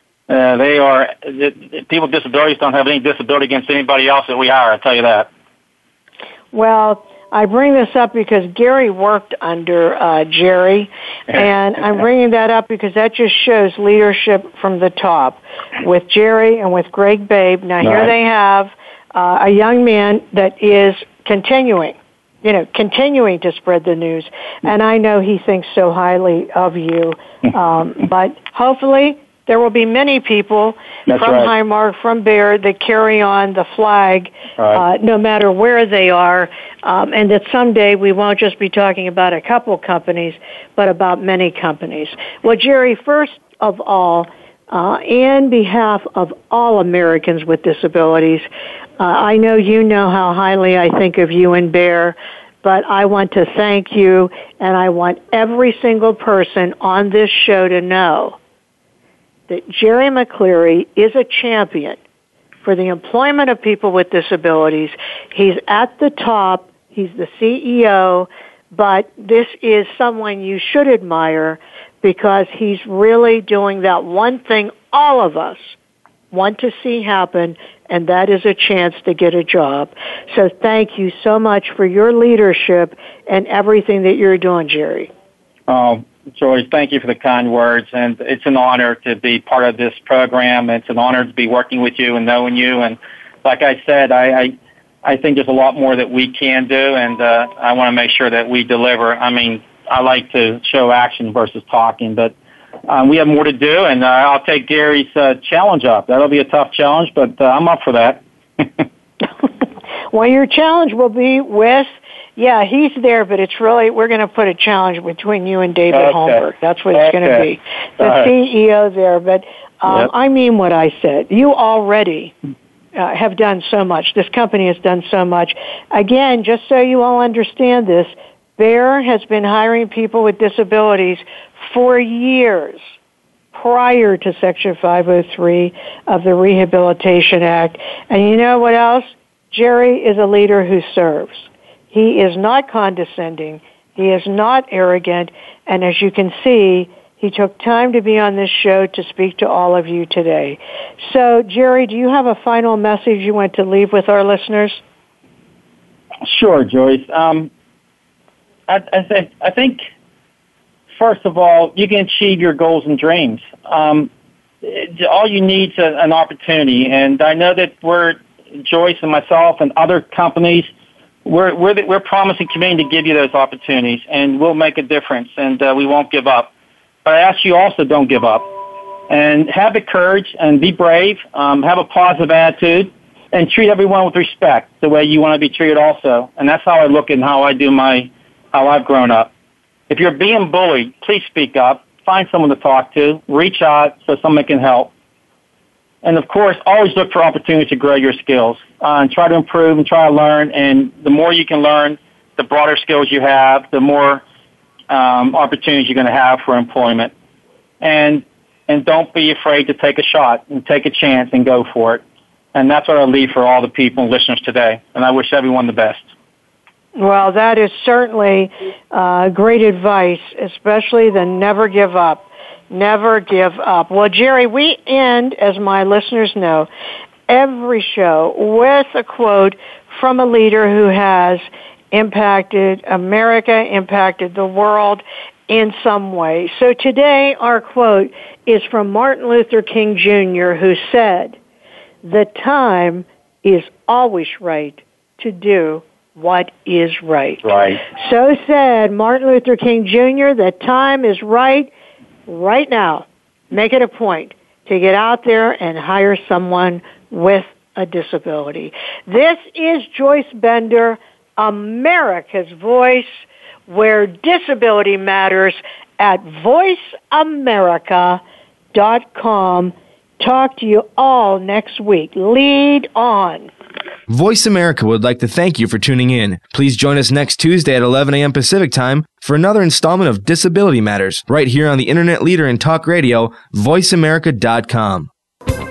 uh, they are it, people with disabilities don't have any disability against anybody else that we hire. I tell you that. Well, I bring this up because Gary worked under uh, Jerry, and I'm bringing that up because that just shows leadership from the top with Jerry and with Greg Babe. Now here Right. they have uh, a young man that is continuing, you know, continuing to spread the news, and I know he thinks so highly of you. Um, but hopefully. There will be many people That's from right. Highmark, from Bayer that carry on the flag, Right. uh, no matter where they are, um, and that someday we won't just be talking about a couple companies, but about many companies. Well, Jerry, first of all, uh, in behalf of all Americans with disabilities, uh, I know you know how highly I think of you and Bayer, but I want to thank you, and I want every single person on this show to know that Jerry MacCleary is a champion for the employment of people with disabilities. He's at the top. He's the CEO, but this is someone you should admire because he's really doing that one thing all of us want to see happen, and that is a chance to get a job. So thank you so much for your leadership and everything that you're doing, Jerry. Oh, Joyce, thank you for the kind words, and it's an honor to be part of this program. It's an honor to be working with you and knowing you. And like I said, I I, I think there's a lot more that we can do, and uh, I want to make sure that we deliver. I mean, I like to show action versus talking, but um, we have more to do, and uh, I'll take Gary's uh, challenge up. That'll be a tough challenge, but uh, I'm up for that. Well, your challenge will be with, yeah, he's there, but it's really, we're going to put a challenge between you and David Okay. Holmberg. That's what it's going to be. The right. CEO there, but um, Yep. I mean what I said. You already uh, have done so much. This company has done so much. Again, just so you all understand this, Bayer has been hiring people with disabilities for years prior to Section 503 of the Rehabilitation Act. And you know what else? Jerry is a leader who serves. He is not condescending. He is not arrogant. And as you can see, he took time to be on this show to speak to all of you today. So, Jerry, do you have a final message you want to leave with our listeners? Sure, Joyce. Um, I, I think I think first of all, you can achieve your goals and dreams. Um, all you need is a, an opportunity, and I know that we're Joyce and myself and other companies. We're we're the, we're promising community to give you those opportunities, and we'll make a difference, and uh, we won't give up. But I ask you also, don't give up, and have the courage and be brave. Um, have a positive attitude and treat everyone with respect the way you want to be treated also. And that's how I look and how I do my, how I've grown up. If you're being bullied, please speak up. Find someone to talk to. Reach out so someone can help. And of course, always look for opportunities to grow your skills uh, and try to improve and try to learn. And the more you can learn, the broader skills you have, the more um, opportunities you're going to have for employment. And and don't be afraid to take a shot and take a chance and go for it. And that's what I leave for all the people and listeners today. And I wish everyone the best. Well, that is certainly uh, great advice, especially the never give up. Never give up. Well, Jerry, we end, as my listeners know, every show with a quote from a leader who has impacted America, impacted the world, in some way. So today our quote is from Martin Luther King Jr. who said, the time is always right to do what is right. Right. So said Martin Luther King Jr. The time is right right now. Make it a point to get out there and hire someone with a disability. This is Joyce Bender, America's Voice, where disability matters at voiceamerica.com. Talk to you all next week. Lead on. Voice America would like to thank you for tuning in. Please join us next Tuesday at 11 a.m. Pacific Time for another installment of Disability Matters, right here on the internet leader in talk radio, voiceamerica.com.